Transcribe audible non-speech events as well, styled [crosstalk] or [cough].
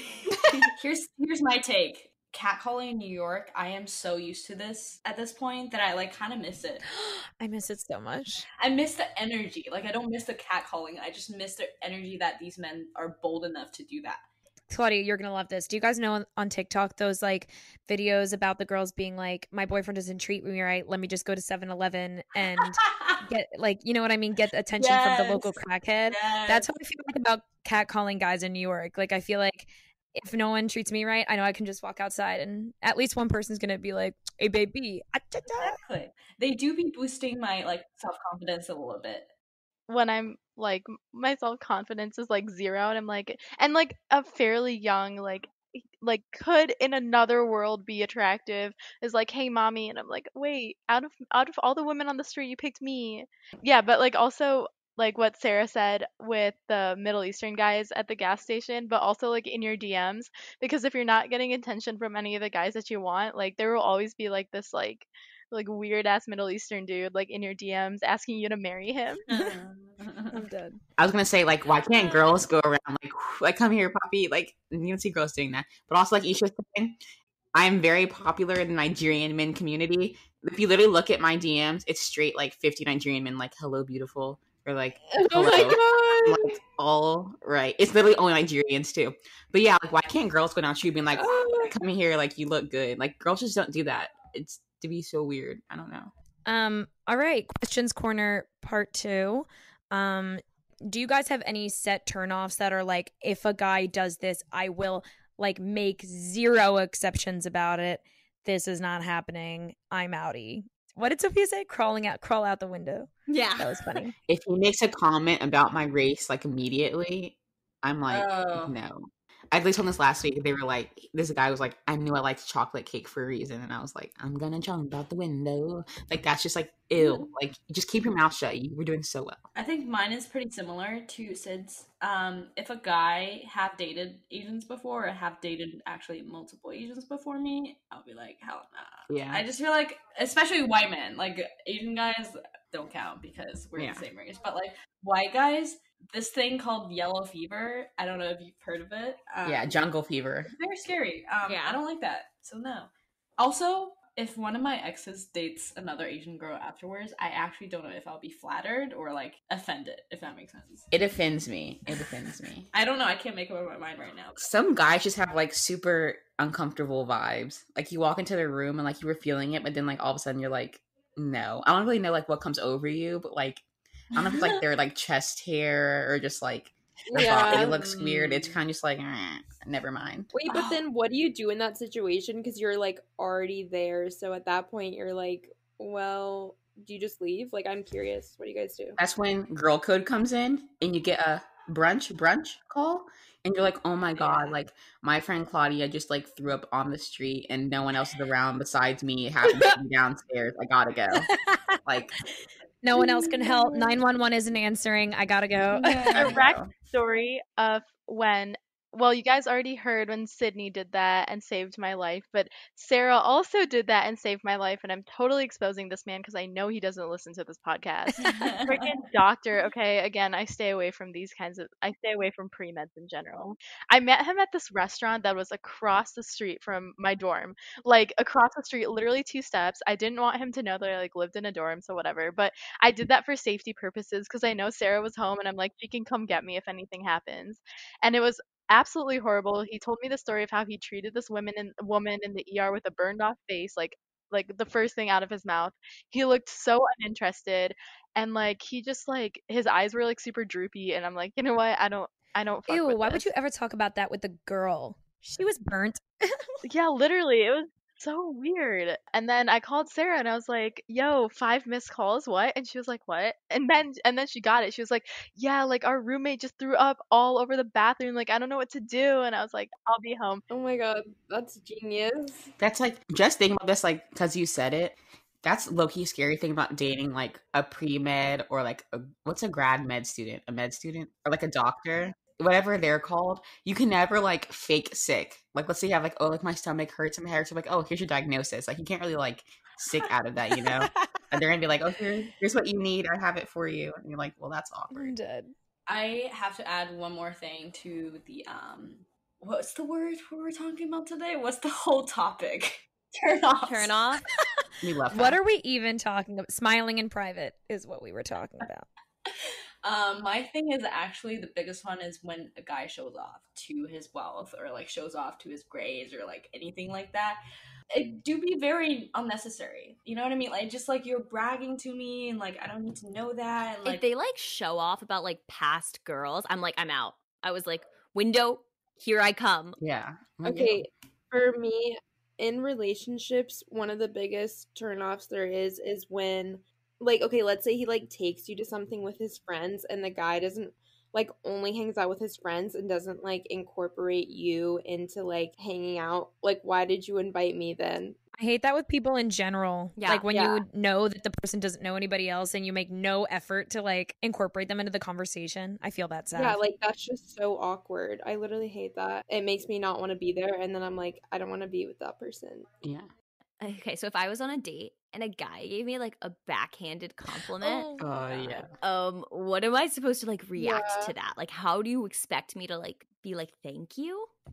[laughs] here's here's my take. Catcalling in New York, I am so used to this at this point that I like kind of miss it. [gasps] I miss it so much. I miss the energy. Like I don't miss the catcalling. I just miss the energy that these men are bold enough to do that. Claudia, you're gonna love this. Do you guys know on, on TikTok those like videos about the girls being like, "My boyfriend doesn't treat me right. Let me just go to 7-Eleven and [laughs] get like, you know what I mean? Get attention from the local Yes. crackhead." That's how I feel like about catcalling guys in New York. Like, I feel like if no one treats me right, I know I can just walk outside and at least one person's gonna be like, "Hey, baby." ah, da, da." Exactly. They do be boosting my like self confidence a little bit. When I'm like my self confidence is like zero and I'm like and like a fairly young like like could in another world be attractive is like hey mommy and I'm like wait out of out of all the women on the street you picked me. Yeah but like also like what Sarah said with the Middle Eastern guys at the gas station but also like in your DMs because if you're not getting attention from any of the guys that you want like there will always be like this like like weird ass Middle Eastern dude like in your DMs asking you to marry him. [laughs] [laughs] I'm dead. I was gonna say like, why can't girls go around like, [laughs] like come here, puppy? Like you don't see girls doing that, but also like Isha was saying, I am very popular in the Nigerian men community. If you literally look at my DMs, it's straight like 50 Nigerian men like, "Hello, beautiful," or like, Oh my god. I'm like, all right. It's literally only Nigerians too. But yeah, like, why can't girls go down to you being like, Oh. "Come here, like you look good"? Like girls just don't do that. It's to be so weird. I don't know. Um, all right, questions corner part two. Um, do you guys have any set turnoffs that are like, if a guy does this, I will like make zero exceptions about it. This is not happening. I'm outie. What did Sophia say? Crawling out, crawl out the window. Yeah. That was funny. [laughs] If he makes a comment about my race like immediately, I'm like, Oh. no. I literally told this last week. They were like, this guy was like, I knew I liked chocolate cake for a reason, and I was like, I'm gonna jump out the window. Like that's just like ill. Like just keep your mouth shut. You were doing so well. I think mine is pretty similar to Sid's. Um, if a guy have dated Asians before or have dated actually multiple Asians before me, I'll be like, hell nah. Yeah. I just feel like, especially white men, like Asian guys don't count because we're Yeah. the same race. But like white guys, this thing called yellow fever. I don't know if you've heard of it. Um, yeah, jungle fever. it's very scary. Um, Yeah. I don't like that. So no. Also, if one of my exes dates another Asian girl afterwards, I actually don't know if I'll be flattered or like offended, if that makes sense. It offends me. It offends me. [laughs] I don't know. I can't make up my mind right now. Some guys just have like super uncomfortable vibes. Like you walk into their room and like you were feeling it, but then like all of a sudden you're like, no. I don't really know like what comes over you, but like I don't know if it's like their like chest hair or just like their Yeah. body looks weird. It's kind of just like, eh, never mind. Wait, but then what do you do in that situation? Because you're like already there. So at that point, you're like, well, do you just leave? Like, I'm curious. What do you guys do? That's when girl code comes in and you get a brunch brunch call and you're like, oh my god, like my friend Claudia just like threw up on the street and no one else is around besides me. It happens to be downstairs. I gotta go. Like No one else can help. [laughs] 911 isn't answering. I gotta go. [laughs] direct story of when well you guys already heard when sydney did that and saved my life but sarah also did that and saved my life and i'm totally exposing this man because i know he doesn't listen to this podcast. Freaking [laughs] doctor okay again i stay away from these kinds of i stay away from pre-meds in general. I met him at this restaurant that was across the street from my dorm like across the street literally two steps. I didn't want him to know that i like lived in a dorm so whatever but i did that for safety purposes because i know sarah was home and i'm like she can come get me if anything happens. And it was absolutely horrible he told me the story of how he treated this woman in woman in the er with a burned off face like like the first thing out of his mouth he looked so uninterested and like he just like his eyes were like super droopy and i'm like you know what i don't i don't fuck Ew, why this. would you ever talk about that with a girl? She was burnt. [laughs] yeah literally it was so weird. And then i called sarah and i was like yo five missed calls? What? And she was like what? And then and then she got it. She was like yeah like our roommate just threw up all over the bathroom. Like i don't know what to do. And i was like i'll be home. Oh my god, that's genius. that's like just thinking about this like because you said it. That's low key scary thing about dating like a pre med or like a, what's a grad med student, a med student? Or like a doctor, whatever they're called. You can never like fake sick. Like let's say you have like oh like my stomach hurts and my hurts. You're like oh here's your diagnosis. Like you can't really like sick out of that, you know. and they're gonna be like oh here, here's what you need. I have it for you. And you're like well that's awkward. I'm dead. I have to add one more thing to the um what's the word we were talking about today? What's the whole topic? [laughs] Turn off. Turn off. [laughs] We love What are we even talking about? Smiling in private is what we were talking about. Um, my thing is actually the biggest one is when a guy shows off to his wealth or like shows off to his grades or like anything like that. It do be very unnecessary. You know what I mean? Like just like you're bragging to me and like I don't need to know that. And like if they like show off about like past girls, I'm like, I'm out. I was like, window, here I come. Yeah. Okay, for me, in relationships, one of the biggest turnoffs there is is when, like, okay, let's say he like takes you to something with his friends, and the guy doesn't like only hangs out with his friends and doesn't like incorporate you into like hanging out. Like, why did you invite me then? I hate that with people in general. Yeah. like when Yeah. you know that the person doesn't know anybody else and you make no effort to like incorporate them into the conversation. I feel that sad. Yeah, like that's just so awkward. I literally hate that. It makes me not want to be there, and then I'm like, I don't want to be with that person. Yeah. Okay, so if I was on a date and a guy gave me like a backhanded compliment, Oh yeah. um, what am I supposed to like react Yeah. to that? Like, how do you expect me to like be like, thank you?